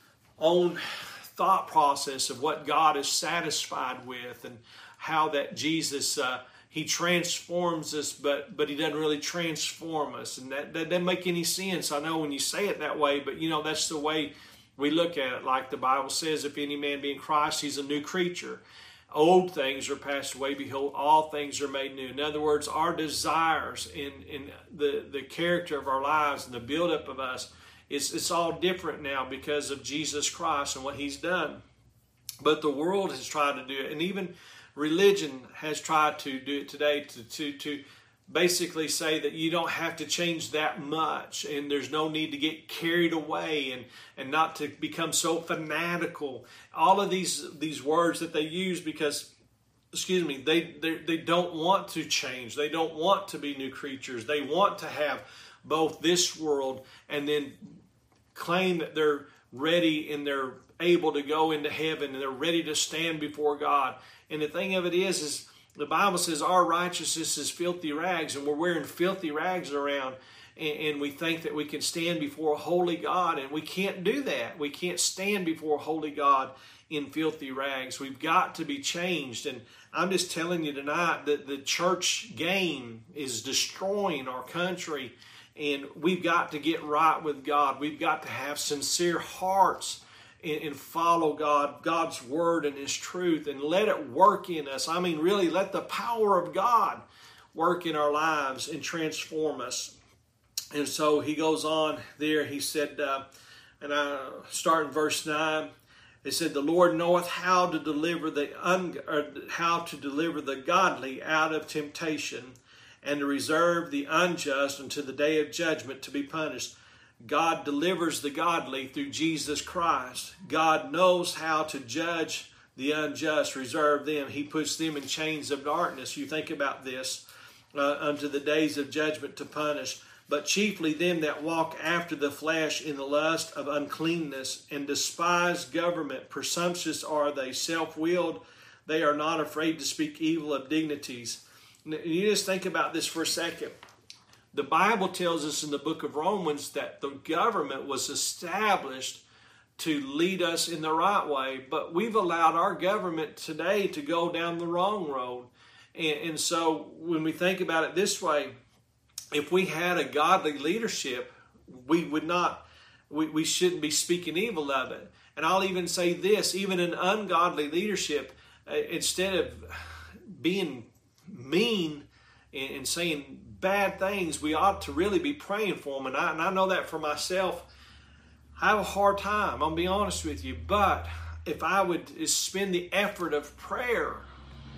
own thought process of what God is satisfied with and how that Jesus uh, he transforms us, but but he doesn't really transform us, and that, that doesn't make any sense. I know when you say it that way, but you know that's the way we look at it like the Bible says, if any man be in Christ, he's a new creature. Old things are passed away, behold, all things are made new. In other words, our desires in, in the, the character of our lives and the buildup of us, it's, it's all different now because of Jesus Christ and what he's done. But the world has tried to do it, and even religion has tried to do it today to, to, to basically say that you don't have to change that much and there's no need to get carried away and, and not to become so fanatical. All of these these words that they use because excuse me, they, they they don't want to change. They don't want to be new creatures. They want to have both this world and then claim that they're ready and they're able to go into heaven and they're ready to stand before God. And the thing of it is is the Bible says our righteousness is filthy rags, and we're wearing filthy rags around, and, and, we think that we can stand before a holy God, and we can't do that. We can't stand before a holy God in filthy rags. We've got to be changed. And I'm just telling you tonight that the church game is destroying our country, and we've got to get right with God. We've got to have sincere hearts and, and follow God, God's word and His truth, and let it work in us. I mean, really, let the power of God work in our lives and transform us. And so he goes on there. He said, uh, and I start in verse nine. It said, "The Lord knoweth how to deliver the un, how to deliver the godly out of temptation, and to reserve the unjust unto the day of judgment to be punished." God delivers the godly through Jesus Christ. God knows how to judge the unjust, reserve them. He puts them in chains of darkness. You think about this uh, unto the days of judgment to punish. But chiefly them that walk after the flesh in the lust of uncleanness and despise government. Presumptuous are they, self willed. They are not afraid to speak evil of dignities. You just think about this for a second. The Bible tells us in the book of Romans that the government was established to lead us in the right way, but we've allowed our government today to go down the wrong road. And, and so when we think about it this way, if we had a godly leadership, we would not we, we shouldn't be speaking evil of it. And I'll even say this even in ungodly leadership, uh, instead of being mean and, saying bad things, we ought to really be praying for them. And I, and I know that for myself. I have a hard time, I'll be honest with you. But if I would spend the effort of prayer,